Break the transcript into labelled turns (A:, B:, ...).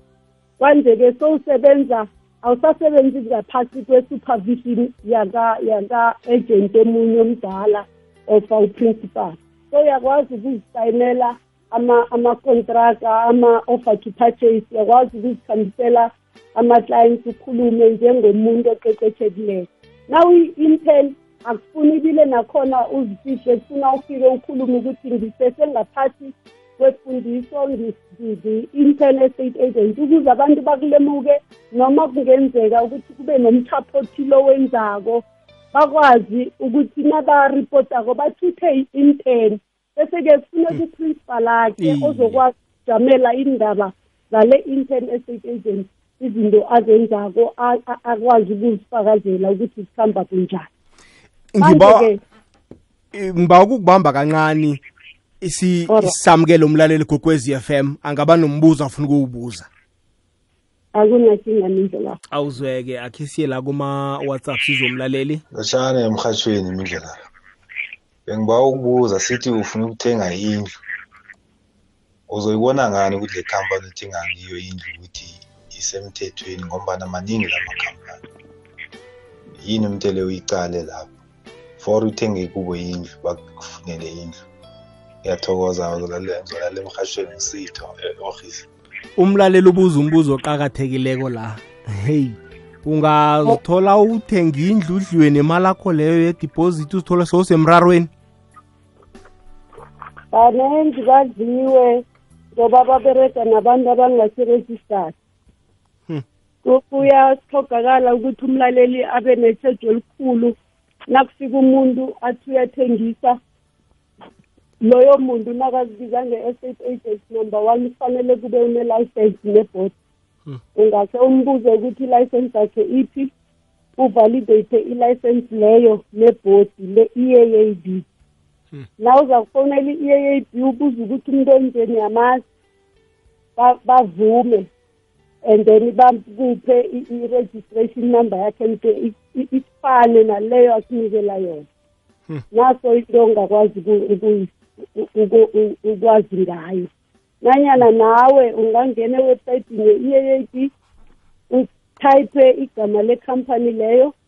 A: Kwanje-ke sowusebenza awusasebenzi ngaphasi kwe-supervision yaka-agent emunye omdala of awu-principal so uyakwazi ukuzisayinela ama-contractor ama-offer to purchase uyakwazi ukuzikhambisela ama-clients ukhulume njengomuntu oqeqeshekileyo na uyi-intern akufuni ibile nakhona uzifihle kufuna ufike ukhulume ukuthi ngisesengaphathi kwefundiso ngi-intern estate agent ukuze abantu bakulemuke noma kungenzeka ukuthi kube nomthapho othile owenzako bakwazi ukuthi nabaripotako bathuthe i-intern. Bese-ke kufuneka uprincipal akhe ozokwazi ukujamela indaba zale intern estate agent izinto azenzako akwazi ukuzifakazela ukuthi zihamba kunjani.
B: Ngiba ukukubamba kancane. Isamukele umlaleli gokwezi FM angaba nombuzo afuna ukuwubuza?
A: Akunakinga mindlela
B: awuzweke akhe siye la kuma WhatsApp sizomlaleli
C: lotshana emhathweni imindlela. Bengiba ukubuza sithi ufuna ukuthenga indlu. Uzoyibona ngani ukuthi le company ethenga ngiyo indlu ukuthi isemthethweni ngombana maningi lamakhampani yini umthele uyicale lapho? For uthenge kubo indlu bakufunele indlu. Ngiyathokoza ngizolale emhashweni ngisitho e-office
B: umlaleli ubuza umbuzo oqakathekileko la. Hey ungazithola uthenga indlu udliwe nemali akho leyo yedeposit uzithola sowusemrarweni
A: banengi badliwe ngoba baberega nabantu abangasiregistered kuyahlogakala ukuthi umlaleli abe netshejwe elikhulu nakufika umuntu athi uyathengisa loyo muntu nakazibiza nge-estate agent number one kufanele kube une-license nebhodi ungase umbuze ukuthi ilicense yakhe iphi uvalidate ilicense leyo nebhodi le-eaab na uza kufonela i-eaab ubuze ukuthi umuntu onjeni yamazi bavume and then bakuphe i-registration number yakhe nto ifane naleyo akunikela yona. Naso into ongakwazi ukwazi ngayo. Nanyana nawe ungangena ewebsayitini ye-eaab uthayiphe igama lekhampani leyo